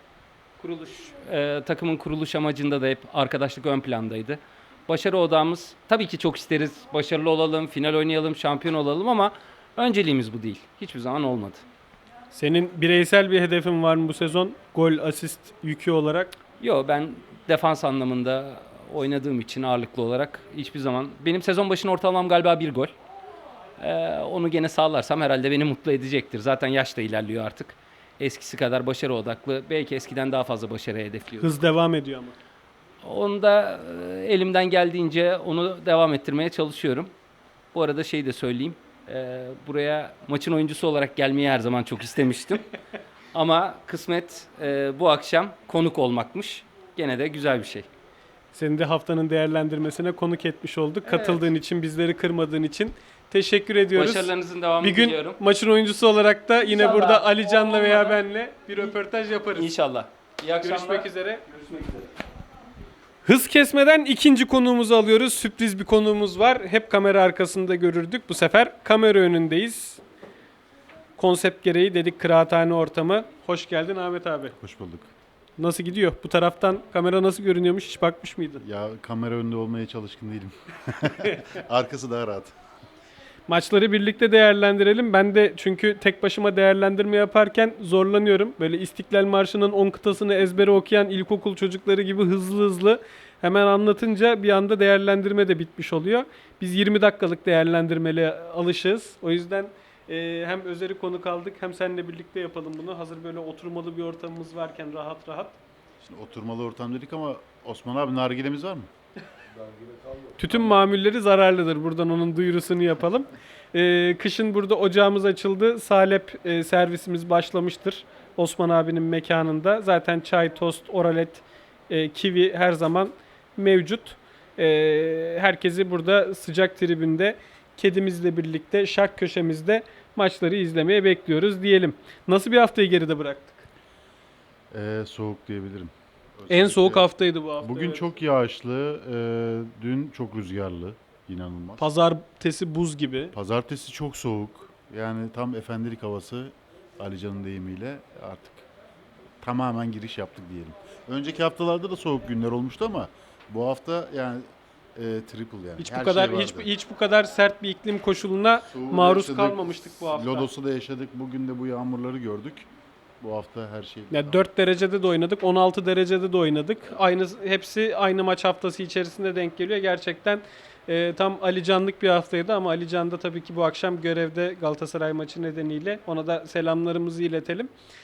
Kuruluş, e, takımın kuruluş amacında da hep arkadaşlık ön plandaydı. Başarı odağımız tabii ki çok isteriz. Başarılı olalım, final oynayalım, şampiyon olalım ama önceliğimiz bu değil. Hiçbir zaman olmadı. Senin bireysel bir hedefin var mı bu sezon? Gol, asist yükü olarak. Yo ben defans anlamında oynadığım için ağırlıklı olarak hiçbir zaman benim sezon başına ortalamam galiba bir gol. Ee, onu gene sağlarsam herhalde beni mutlu edecektir. Zaten yaş da ilerliyor artık. Eskisi kadar başarı odaklı. Belki eskiden daha fazla başarı hedefliyorum. Hız devam ediyor ama. Onu da e, elimden geldiğince onu devam ettirmeye çalışıyorum. Bu arada şey de söyleyeyim. e, buraya maçın oyuncusu olarak gelmeyi her zaman çok istemiştim. Ama kısmet e, bu akşam konuk olmakmış. Gene de güzel bir şey. Seni de haftanın değerlendirmesine konuk etmiş olduk. Katıldığın için, bizleri kırmadığın için teşekkür ediyoruz. Başarılarınızın devamını Bir gün diliyorum. maçın oyuncusu olarak da yine İnşallah. burada Ali Can'la veya benle bir röportaj yaparız. İnşallah. İyi akşamlar. Görüşmek üzere. Görüşmek üzere. Hız kesmeden ikinci konuğumuzu alıyoruz. Sürpriz bir konuğumuz var. Hep kamera arkasında görürdük. Bu sefer kamera önündeyiz. Konsept gereği dedik kıraathane ortamı. Hoş geldin Ahmet abi. Hoş bulduk. Nasıl gidiyor? Bu taraftan kamera nasıl görünüyormuş hiç bakmış mıydın? Ya kamera önünde olmaya çalışkın değilim. Arkası daha rahat. Maçları birlikte değerlendirelim. Ben de çünkü tek başıma değerlendirme yaparken zorlanıyorum. Böyle İstiklal Marşı'nın 10 kıtasını ezbere okuyan ilkokul çocukları gibi hızlı hızlı hemen anlatınca bir anda değerlendirme de bitmiş oluyor. Biz 20 dakikalık değerlendirmeli alışığız. O yüzden e, hem Özer'i konuk aldık hem seninle birlikte yapalım bunu. Hazır böyle oturmalı bir ortamımız varken rahat rahat. Şimdi oturmalı ortam dedik ama Osman abi nargilemiz var mı? Tütün mamulleri zararlıdır. Buradan onun duyurusunu yapalım. Ee, kışın burada ocağımız açıldı. Salep e, servisimiz başlamıştır. Osman abinin mekanında. Zaten çay, tost, oralet, e, kivi her zaman mevcut. E, herkesi burada sıcak tribünde kedimizle birlikte şark köşemizde maçları izlemeye bekliyoruz diyelim. Nasıl bir haftayı geride bıraktık? Ee, soğuk diyebilirim. En soğuk haftaydı bu hafta. Bugün evet. çok yağışlı, e, dün çok rüzgarlı. İnanılmaz. Pazartesi buz gibi. Pazartesi çok soğuk. Yani tam efendilik havası Alican'ın deyimiyle artık tamamen giriş yaptık diyelim. Önceki haftalarda da soğuk günler olmuştu ama bu hafta yani e, triple yani. Hiç Her bu kadar şey hiç vardı. hiç bu kadar sert bir iklim koşuluna Soğuğu maruz yaşadık, kalmamıştık bu hafta. Lodos'u da yaşadık. Bugün de bu yağmurları gördük. Bu hafta her şey. Ya 4 derecede de oynadık, 16 derecede de oynadık. Aynı hepsi aynı maç haftası içerisinde denk geliyor. Gerçekten e, tam Ali Canlık bir haftaydı ama Ali Can da tabii ki bu akşam görevde Galatasaray maçı nedeniyle ona da selamlarımızı iletelim.